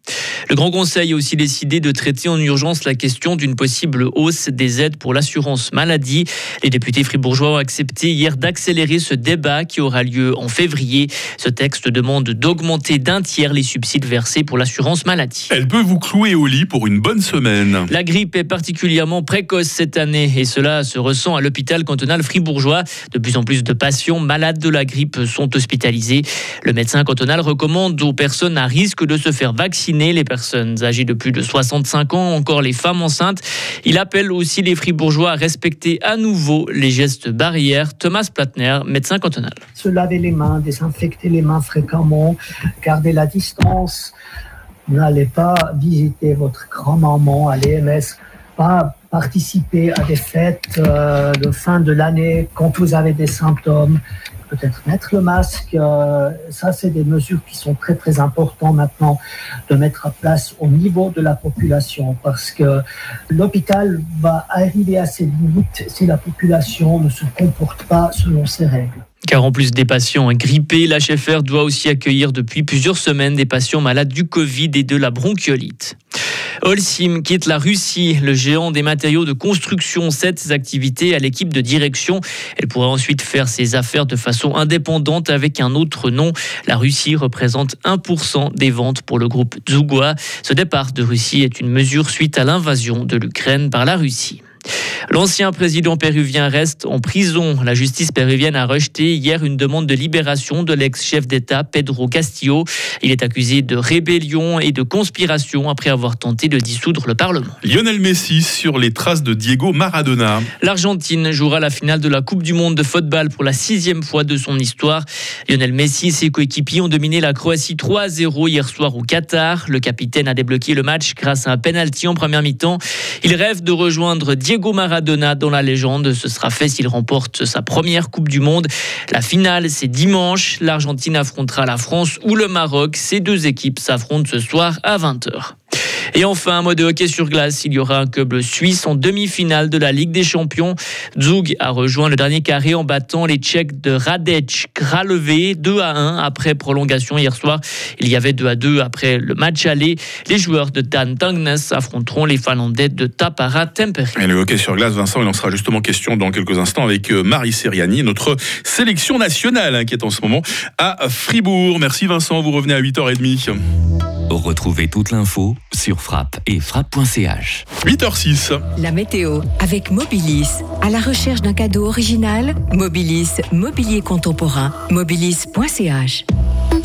Le Grand Conseil a aussi décidé de traiter en urgence la question d'une possible hausse des aides pour l'assurance maladie. Les députés fribourgeois ont accepté hier d'accélérer ce débat qui aura lieu en février. Ce texte demande d'augmenter d'un tiers les subsides versés pour l'assurance maladie. Elle peut vous clouer au lit pour une bonne semaine. La grippe est particulièrement précoce cette année et cela se ressent à l'hôpital cantonal fribourgeois. De plus en plus de patients malades de la grippe sont hospitalisés. Le médecin cantonal recommande aux personnes à risque de se faire vacciner. Les personnes âgées de plus de 65 ans, encore les femmes enceintes. Il appelle aussi les fribourgeois à respecter à nouveau les gestes barrières. Thomas Platner, médecin cantonal. Se laver les mains, désinfecter les mains fréquemment, garder la distance. N'allez pas visiter votre grand-maman à l'EMS, pas participer à des fêtes euh, de fin de l'année quand vous avez des symptômes peut-être mettre le masque. Euh, ça, c'est des mesures qui sont très très importantes maintenant de mettre en place au niveau de la population parce que l'hôpital va arriver à ses limites si la population ne se comporte pas selon ses règles. Car en plus des patients grippés, l'HFR doit aussi accueillir depuis plusieurs semaines des patients malades du Covid et de la bronchiolite. Holcim quitte la Russie. Le géant des matériaux de construction cède ses activités à l'équipe de direction. Elle pourra ensuite faire ses affaires de façon indépendante avec un autre nom. La Russie représente 1% des ventes pour le groupe Zugwa. Ce départ de Russie est une mesure suite à l'invasion de l'Ukraine par la Russie. L'ancien président péruvien reste en prison. La justice péruvienne a rejeté hier une demande de libération de l'ex-chef d'État Pedro Castillo. Il est accusé de rébellion et de conspiration après avoir tenté de dissoudre le Parlement. Lionel Messi sur les traces de Diego Maradona. L'Argentine jouera la finale de la Coupe du Monde de football pour la sixième fois de son histoire. Lionel Messi et ses coéquipiers ont dominé la Croatie 3-0 hier soir au Qatar. Le capitaine a débloqué le match grâce à un penalty en première mi-temps. Il rêve de rejoindre Diego Maradona Maradona dans la légende. Ce sera fait s'il remporte sa première Coupe du Monde. La finale, c'est dimanche. L'Argentine affrontera la France ou le Maroc. Ces deux équipes s'affrontent ce soir à 20h. Et enfin, un mot de hockey sur glace. Il y aura un club suisse en demi-finale de la Ligue des Champions. Zug a rejoint le dernier carré en battant les Tchèques de Radec Kralevé 2 à 1 après prolongation hier soir. Il y avait 2 à 2 après le match aller. Les joueurs de Dan Tangnes affronteront les Finlandais de Tapara Temperi. Et le hockey sur glace, Vincent, il en sera justement question dans quelques instants avec euh, Marie Seriani, notre sélection nationale hein, qui est en ce moment à Fribourg. Merci Vincent, vous revenez à 8h30. Retrouvez toute l'info sur frappe et frappe.ch. 8h06. La météo avec Mobilis. À la recherche d'un cadeau original, Mobilis, mobilier contemporain, mobilis.ch.